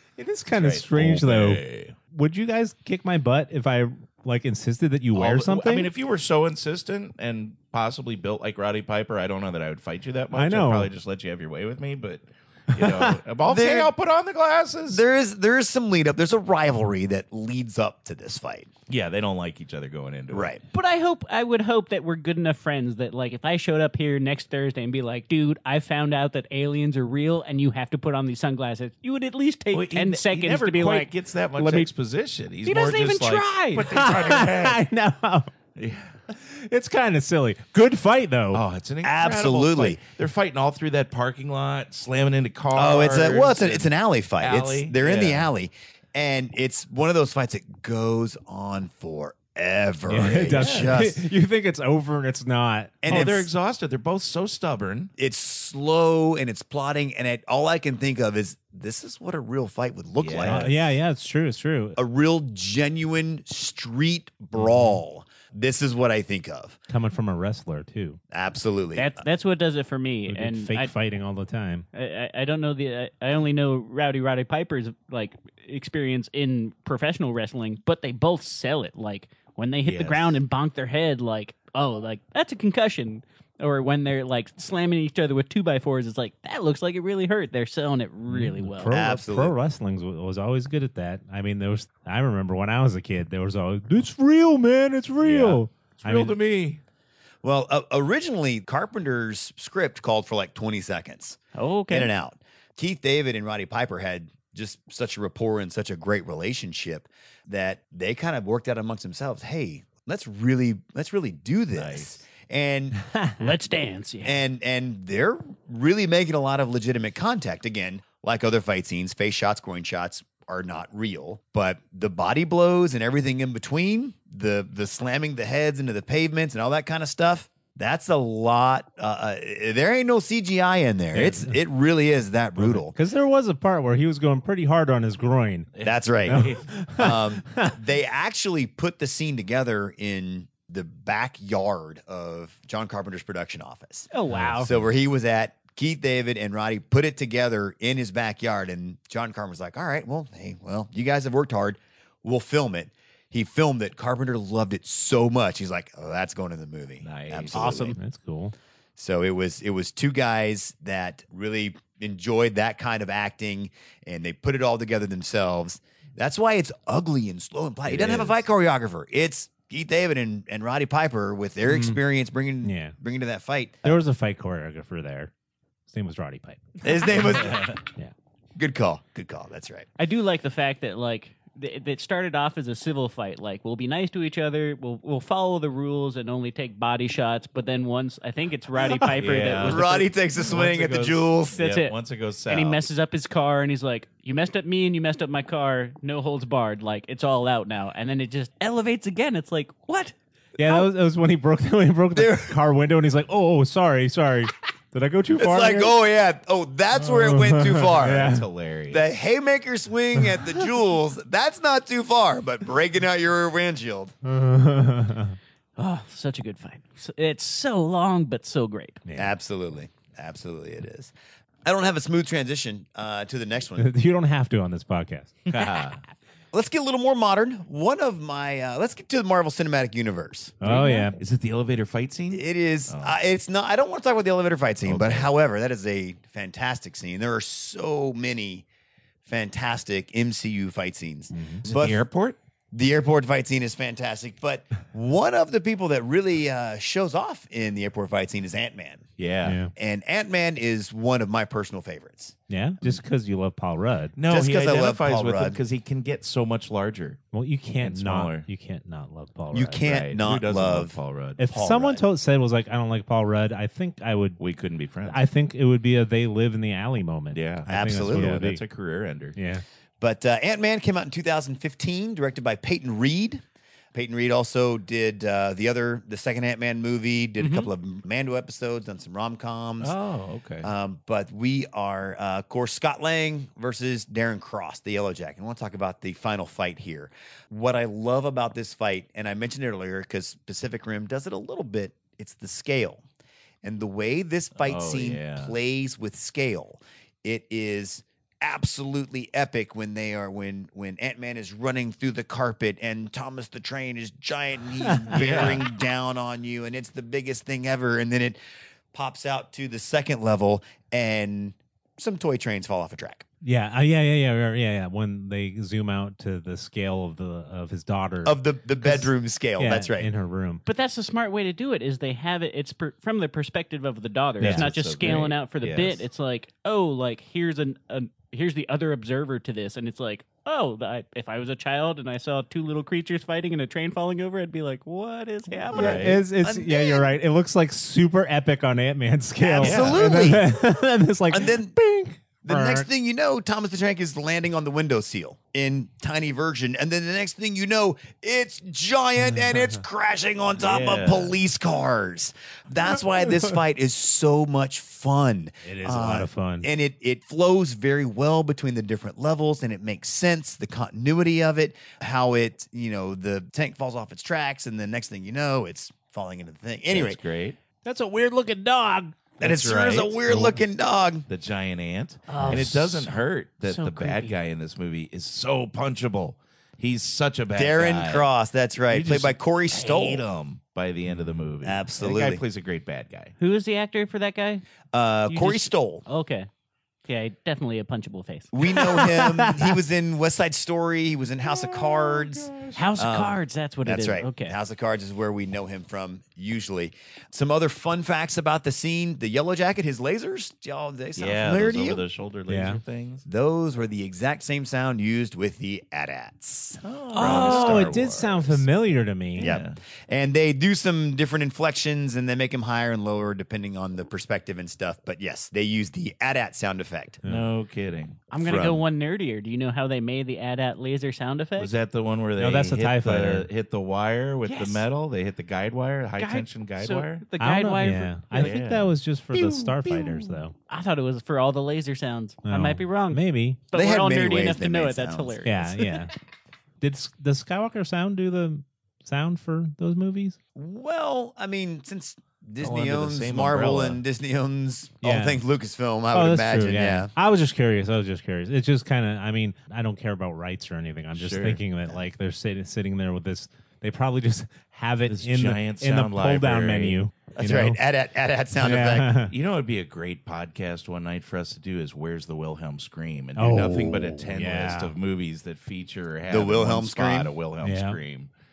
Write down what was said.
It is kind of Right. strange, though. Obey. Would you guys kick my butt if I like insisted that you wear All the- something? Oh, I mean, if you were so insistent and possibly built like Roddy Piper, I don't know that I would fight you that much. I know. would probably just let you have your way with me, but You know, I'll, There- hey, I'll put on the glasses. There is there is some lead up. There's a rivalry that leads up to this fight. Yeah, they don't like each other going into it. Right. But I hope I would hope that we're good enough friends that like if I showed up here next Thursday and be like, dude, I found out that aliens are real and you have to put on these sunglasses, you would at least take Well, he- ten he seconds never to be quite like, gets that much "Let me-" exposition. He's He more doesn't just even like, try. "Put these on your head." I know. It's kind of silly. Good fight though. Oh, it's an incredible Absolutely. fight. They're fighting all through that parking lot, slamming into cars. Oh, it's a well, it's an it's an alley fight. Alley? It's they're in the Yeah. alley, and it's one of those fights that goes on forever. Yeah, it It does. just you think it's over and it's not. and oh, they're it's, exhausted. They're both so stubborn. it's slow and it's plotting, and it, all I can think of is this is what a real fight would look Yeah. like. Uh, yeah, yeah, it's true. It's true. a real genuine street brawl. This is what I think of. Coming from a wrestler too, Absolutely. that's that's what does it for me. who did and fake I, fighting all the time. I, I- I don't know the I, I only know Rowdy Roddy Piper's like experience in professional wrestling, but they both sell it. Like when they hit the Yes. ground and bonk their head, like oh, like that's a concussion. Or when they're like slamming each other with two by fours, it's like that looks like it really hurt. They're selling it really Mm, well. Pro, Absolutely. pro wrestling was always good at that. I mean, there was. I remember when I was a kid, there was always it's real, man. It's real. It's I real mean- to me. well, uh, originally, Carpenter's script called for like 20 seconds okay, in and out. Keith David and Roddy Piper had just such a rapport and such a great relationship that they kind of worked out amongst themselves hey, let's really, let's really do this. Nice. And let's dance. Yeah. and and they're really making a lot of legitimate contact again like other fight scenes face shots groin shots are not real but the body blows and everything in between the the slamming the heads into the pavements and all that kind of stuff that's a lot uh, uh, there ain't no cgi in there it's it really is that brutal Because there was a part where he was going pretty hard on his groin. that's right um, they actually put the scene together in the backyard of john carpenter's production office oh wow. so where he was at, Keith David and Roddy put it together in his backyard, and John Carpenter's like, "All right, well, hey, well, you guys have worked hard. We'll film it." He filmed it. Carpenter loved it so much. He's like, "Oh, that's going in the movie. Nice. Absolutely. That's cool. So it was it was two guys that really enjoyed that kind of acting, and they put it all together themselves. That's why it's ugly and slow and plot. It, It doesn't have a is. fight choreographer. It's Keith David and, and Roddy Piper with their experience bringing Yeah. bringing to that fight. There was a fight choreographer there. His name was Roddy Pipe. His name was Yeah. Good call. Good call. That's right. I do like the fact that like th- it started off as a civil fight. Like we'll be nice to each other. We'll we'll follow the rules and only take body shots. But then once I think it's Roddy Piper that Yeah. was the Roddy takes a swing it at the goes- jewels. That's it. Once it goes south, and he messes up his car and he's like you messed up me and you messed up my car no holds barred like it's all out now and then it just elevates again it's like what Yeah, that was, that was when he broke when he broke the There- car window, and he's like, "Oh, oh, sorry, sorry, did I go too It's far?" like, here?" oh yeah, oh that's where it went too far. That's hilarious. The haymaker swing at the jewels, that's not too far, but breaking out your windshield. oh such a good fight So- it's so long but so great Absolutely. Absolutely it is. I don't have a smooth transition uh, to the next one. you don't have to on this podcast. Let's get a little more modern. One of my uh, let's get to the Marvel Cinematic Universe. oh yeah, Is it the elevator fight scene? It is. Uh, it's not. I don't want to talk about the elevator fight scene, but however, that is a fantastic scene. There are so many fantastic MCU fight scenes. Is it But the airport? the airport fight scene is fantastic. But one of the people that really uh, shows off in the airport fight scene is Ant Man, Yeah. yeah, and Ant Man is one of my personal favorites. yeah. Just because you love Paul Rudd, No, Just he 'cause I love identifies Paul with it Rudd. because he can get so much larger. well, you can't And not smaller. you can't not love Paul You Rudd. can't Right. Who not doesn't love. Paul Rudd? If Paul someone Rudd. told said was like, "I don't like Paul Rudd," I think I would. we couldn't be friends. I think it would be a they live in the alley moment. Yeah. I think what it Absolutely. yeah, would be. that's a career ender. yeah. But uh, Ant Man came out in 2015, directed by Peyton Reed. Peyton Reed also did uh, the other, the second Ant Man movie, did Mm-hmm. a couple of Mando episodes, done some rom coms. Oh, okay. Um, but we are, uh, of course, Scott Lang versus Darren Cross, the Yellow Jacket. I want to talk about the final fight here. What I love about this fight, and I mentioned it earlier because Pacific Rim does it a little bit, it's the scale. And the way this fight Oh, scene yeah. plays with scale, it is absolutely epic when they are when when ant-man is running through the carpet and thomas the train is giant and he's bearing down on you and it's the biggest thing ever and then it pops out to the second level and some toy trains fall off a track. Yeah, uh, yeah, yeah, yeah, yeah, yeah, yeah. When they zoom out to the scale of the of his daughter Of the, the bedroom scale. Yeah, That's right. in her room. But that's the smart way to do it. Is they have it. It's per, from the perspective of the daughter. Yeah. it's not That's just so scaling great. out for the Yes. bit. It's like, oh, like here's an, an here's the other observer to this, and it's like, oh, the, I, if I was a child and I saw two little creatures fighting and a train falling over, I'd be like, what is happening? Right. It's, it's yeah, you're right. It looks like super epic on Ant Man scale. Absolutely. And then, and it's like And then- bing. The Brr. next thing you know, Thomas the Tank is landing on the windowsill in tiny version. And then the next thing you know, it's giant and it's crashing on top Yeah. of police cars. That's why this fight is so much fun. Uh, It is a lot of fun. And it, it flows very well between the different levels and it makes sense, the continuity of it, how it, you know, the tank falls off its tracks. And the next thing you know, it's falling into the thing. Anyway, That's great. That's a weird looking dog. and it That's sure is a right. weird looking dog. The giant ant, Oh, and it doesn't hurt that so the bad creepy. guy in this movie is so punchable. He's such a bad Darren guy. Cross, that's right, You played just by Corey Hate Stoll. him by the end of the movie. Mm, Absolutely. that guy plays a great bad guy. Who is the actor for that guy? Uh, You Corey just- Stoll. Okay, yeah, definitely a punchable face. We know him. he was in West Side Story. He was in House of Oh, Cards. House of Um, Cards. That's what it That's is. right. Okay. House of Cards is where we know him from usually. Some other fun facts about the scene: the Yellow Jacket, his lasers. Y'all, they sound familiar those to you? over the shoulder laser Yeah. things. Those were the exact same sound used with the AT-ATs. Oh, Star it did Wars. sound familiar to me. Yep. And they do some different inflections and they make them higher and lower depending on the perspective and stuff. But yes, they use the AT-AT sound effect. No kidding. I'm gonna go From- one nerdier. Do you know how they made the AT-AT laser sound effect? Was that the one where they No, that's the hit, TIE the, fighter. hit the wire with Yes. the metal? They hit the guide wire, high Guide- tension guide so wire? The I guide don't know. wire. Yeah. for- I like, think Yeah. that was just for the starfighters, though. I thought it was for all the laser sounds. I No. might be wrong. Maybe. But They we're had all many nerdy ways enough they to know made it. That's sounds. hilarious. Yeah, yeah. Did S- does Skywalker sound do the sound for those movies? Well, I mean, since Disney under the owns same Marvel umbrella. and Disney owns all Yeah. things Lucasfilm, Oh, I would imagine. yeah. I was just curious. I was just curious. It's just kind of. I mean, I don't care about rights or anything. I'm just Sure. thinking that like they're sitting sitting there with this. They probably just have it This in giant the, in the sound pull down library. menu. That's you know? right. Add that, add that sound effect. Yeah. You know, it'd be a great podcast one night for us to do is "Where's the Wilhelm Scream?" and do Oh, nothing but a ten yeah. list of movies that feature or have The in Wilhelm one spot Scream? a Wilhelm Yeah. Hmm. Scream.